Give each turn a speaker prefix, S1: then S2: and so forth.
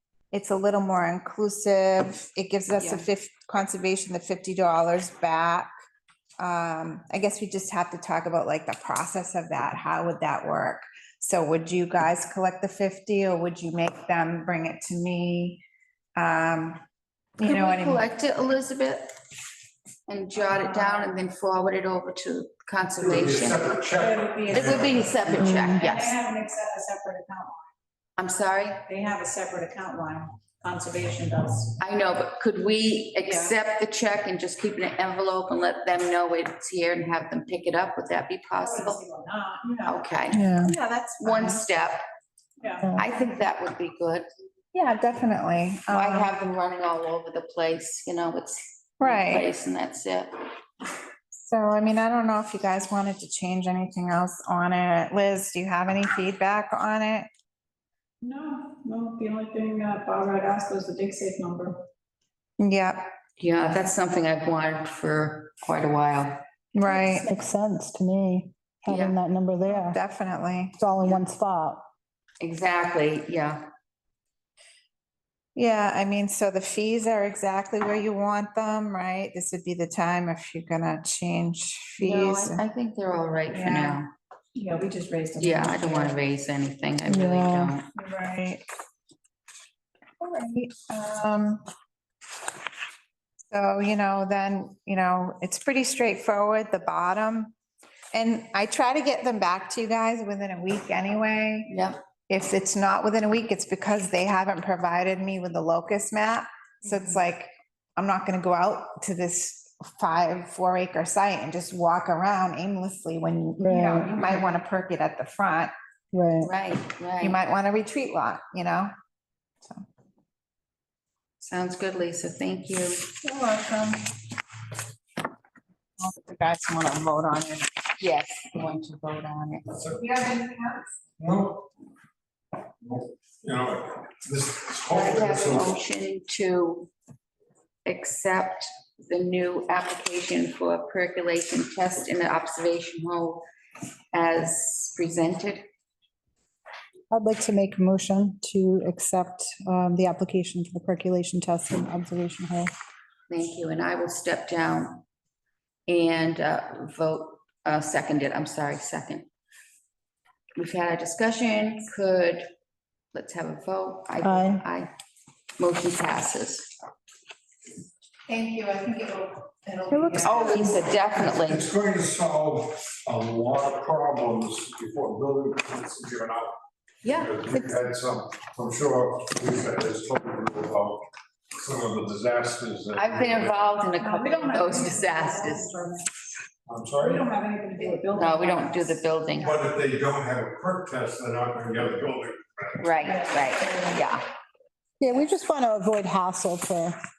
S1: It's a little more inclusive. It gives us a
S2: Yeah.
S1: fifth, conservation, the fifty dollars back. Um, I guess we just have to talk about like the process of that. How would that work? So would you guys collect the fifty or would you make them bring it to me? Um, you
S2: Could
S1: know
S2: we
S1: what I mean?
S2: Collect it, Elizabeth, and jot it down and then forward it over to
S3: It would be a
S2: conservation.
S3: separate check.
S2: It would be a separate check,
S4: And they
S2: yes.
S4: have an ex- a separate account.
S2: I'm sorry,
S4: They have a separate account line. Conservation does.
S2: I know, but could we accept the check and just keep it in an envelope and let them know it's here and have them pick it up? Would that be possible?
S4: Obviously, we're not, you know.
S2: Okay,
S1: Yeah,
S4: Yeah, that's.
S2: one
S4: fine.
S2: step.
S4: Yeah.
S2: I think that would be good.
S1: yeah, definitely.
S2: I
S1: Um,
S2: have them running all over the place, you know, it's. one
S1: Right.
S2: Place and that's it.
S1: So, I mean, I don't know if you guys wanted to change anything else on it. Liz, do you have any feedback on it?
S4: No, no, the only thing that Barbara had asked was the dig safe number.
S1: Yep,
S2: Yeah, that's something I've wanted for quite a while.
S1: right,
S5: Makes sense to me, having that number there.
S1: definitely.
S5: It's all in one spot.
S2: Exactly, yeah.
S1: Yeah, I mean, so the fees are exactly where you want them, right? This would be the time if you're gonna change
S2: No,
S1: fees.
S2: I I think they're all right for
S1: Yeah.
S2: now.
S4: Yeah, we just raised it.
S2: Yeah, I don't want to raise anything. I really
S5: Yeah.
S2: don't.
S1: Right. All right, um. So, you know, then, you know, it's pretty straightforward, the bottom. And I try to get them back to you guys within a week anyway.
S2: Yep,
S1: If it's not within a week, it's because they haven't provided me with the locust map. So it's like, I'm not gonna go out to this five, four acre site and just walk around aimlessly when, you know, you might wanna perk it at the front.
S5: Right.
S2: right,
S1: You
S2: right.
S1: might want a retreat lot, you know?
S2: Sounds good, Lisa. Thank you.
S1: You're welcome. You guys wanna vote on it?
S2: Yes, I want to vote on it.
S3: So,
S1: You have anything else?
S3: well, well, You know, this is
S2: I
S3: hopefully,
S2: have a
S3: so
S2: motion to accept the new application for a percolation test in the observation hole as presented.
S5: I'd like to make a motion to accept um, the application for the percolation test and observation hole.
S2: Thank you, and I will step down and uh, vote, uh, second it, I'm sorry, second. We've had a discussion, could, let's have a vote. I vote
S5: Aye.
S2: Aye. Motion passes.
S1: Thank you, I think it'll, it'll.
S5: It looks-
S1: be-
S2: Oh, Lisa, definitely.
S3: it's going to solve a lot of problems before building permits are given out.
S2: Yeah,
S3: We've had some, I'm sure we've had this talking about some of the disasters. that-
S2: I've been involved in a
S4: No, Uh,
S2: couple
S4: we don't
S2: of
S4: have
S2: those
S4: anything to do with building
S2: disasters.
S4: permits.
S3: I'm
S4: We
S3: sorry,
S4: don't have anything to do with building.
S2: No, we don't do
S4: permits.
S2: the building.
S3: but if they don't have a perk test, they're not going to get a building.
S2: Right, right, yeah.
S5: Yeah, we just want to avoid hassle for,